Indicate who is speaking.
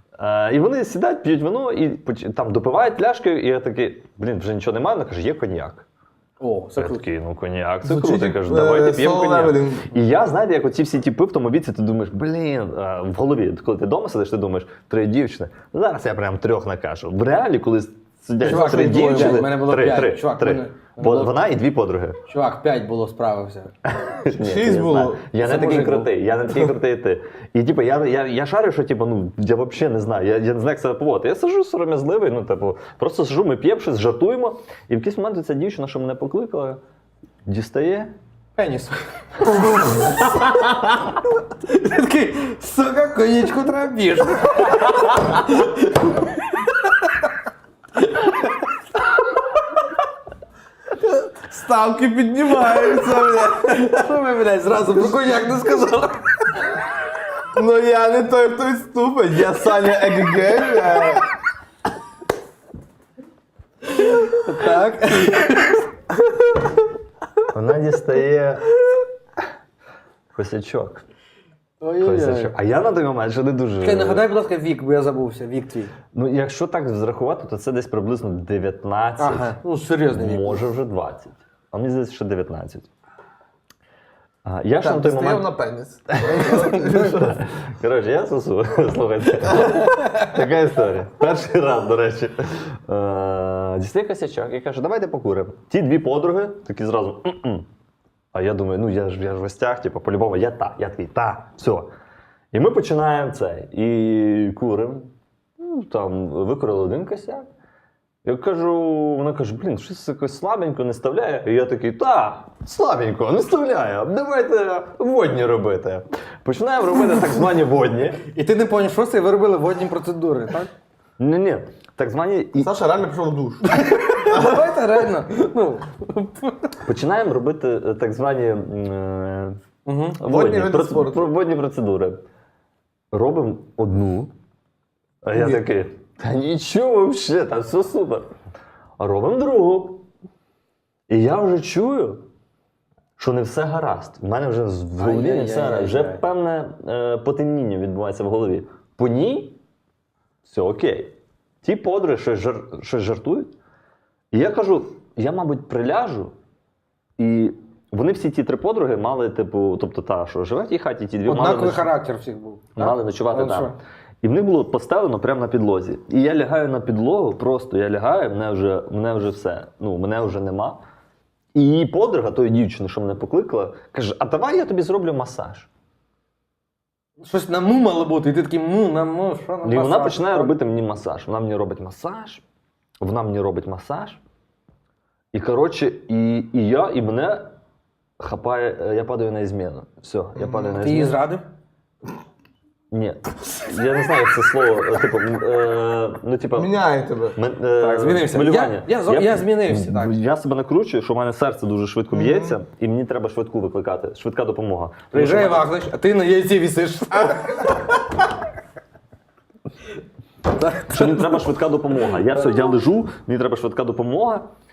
Speaker 1: Е, і вони сідають, п'ють вино і там допивають пляшки, і я такий, блін, вже нічого немає. Вона каже, є коньяк.
Speaker 2: О, це
Speaker 1: Я
Speaker 2: круто.
Speaker 1: такий, ну коньяк, це
Speaker 3: Звучить
Speaker 1: круто. Я кажу,
Speaker 3: е,
Speaker 1: давайте п'ємо коньяк. І я, знаєте, як оці всі тіпи в тому віці, ти думаєш, блін, а, в голові, коли ти вдома сидиш, ти думаєш, три дівчини. Зараз я прям трьох накажу. В реалі, коли сидять
Speaker 2: Чувак,
Speaker 1: три дівчини,
Speaker 2: мене було
Speaker 1: три,
Speaker 2: п'ять.
Speaker 1: три,
Speaker 2: Чувак,
Speaker 1: три.
Speaker 2: мене-
Speaker 1: Бо
Speaker 2: було-
Speaker 1: вона і дві подруги.
Speaker 2: Чувак, 5 було, справився.
Speaker 3: Шість було.
Speaker 1: знаю. Я
Speaker 2: Це
Speaker 1: не такий крутий, я не такий крутий, ти. І типу, я, я, я шарю, що типу, ну, я взагалі не знаю, я, я не знаю, як себе поводити. Я сижу сором'язливий, ну, типу, просто сижу, ми п'ємо щось, жартуємо. І в якийсь момент ця дівчина, що мене покликала, дістає.
Speaker 2: Пеніс. Я такий, сука, конячку треба
Speaker 3: Ставки піднімаються, бля.
Speaker 2: Що ви, блядь, зразу про коньяк не сказали?
Speaker 3: Ну я не той, хто відступить. Я Саня Егге. бля.
Speaker 2: Так.
Speaker 1: Вона дістає косячок. Косячок. А я на той момент ще не дуже.
Speaker 2: Чекай, нагадай, будь ласка, вік, бо я забувся, вік твій.
Speaker 1: Ну, якщо так зрахувати, то це десь приблизно 19,
Speaker 2: Ага, ну серйозний вік.
Speaker 1: може вже 20. А мені здається, що 19. А, я ж на той
Speaker 3: стояв
Speaker 1: момент.
Speaker 3: на пеніс.
Speaker 1: Коротше, я сосу. Слухайте. Така історія. Перший раз, до речі. Дістає косячок і каже, давайте покуримо. Ті дві подруги такі зразу. А я думаю, ну я ж я ж в гостях, типу, по-любому, я та. Я такий, та, все. І ми починаємо це. І куримо. Ну, там викурили один косяк. Я кажу, вона каже, блін, щось якось слабенько не вставляє. І я такий, та, слабенько, не вставляє. Давайте водні робити. Починаємо робити так звані водні.
Speaker 2: І ти не поняв, що це ви робили водні процедури, так?
Speaker 1: Ні, ні, так звані. І
Speaker 3: Саша реально пішов в душ.
Speaker 2: Давайте реально. Ну.
Speaker 1: починаємо робити е, так звані м, е, водні,
Speaker 3: види
Speaker 1: проц-
Speaker 3: спорту.
Speaker 1: про- водні процедури. Робимо одну. А я
Speaker 3: Ні.
Speaker 1: такий, та нічого взагалі, там все супер. Робимо другу. І я вже чую, що не все гаразд. У мене вже в голові не все гаразд. Вже певне е, потемніння відбувається в голові. По ній все окей. Ті подруги щось, жар, щось жартують. І я кажу: я, мабуть, приляжу. І вони всі ті три подруги мали, типу, тобто та, що живе в тій хаті, ті дві мали,
Speaker 2: Однаковий
Speaker 1: ноч-
Speaker 2: характер всіх був.
Speaker 1: мали ночувати
Speaker 2: Ну,
Speaker 1: там. І в них було поставлено прямо на підлозі. І я лягаю на підлогу, просто я лягаю, мене вже, мене вже все. Ну, мене вже нема. І її подруга, тої дівчини, що мене покликала, каже: А давай я тобі зроблю масаж.
Speaker 2: Щось на му мало бути, і ти такий му, на му, що на
Speaker 1: І вона починає робити мені масаж. Вона мені робить масаж. Вона мені робить масаж. І коротше, і, і я, і мене хапає, я падаю на зміну. Все, я падаю на
Speaker 2: Ти її
Speaker 1: зміну.
Speaker 2: зрадив?
Speaker 1: Ні. Я не знаю, як це слово. Типу, е, ну, типу,
Speaker 3: Міняє тебе.
Speaker 1: Мен, е,
Speaker 2: Так, змінився.
Speaker 1: Малювання.
Speaker 2: Я- я зо- я змінився, так.
Speaker 1: Я себе накручую, що в мене серце дуже швидко б'ється, і мені треба швидку викликати. Швидка допомога. Тому
Speaker 2: Приїжджає
Speaker 1: в мене-
Speaker 2: Вахнич, а ти на яйці вісиш.
Speaker 1: Що мені треба швидка допомога. Я все, я лежу, мені треба швидка допомога.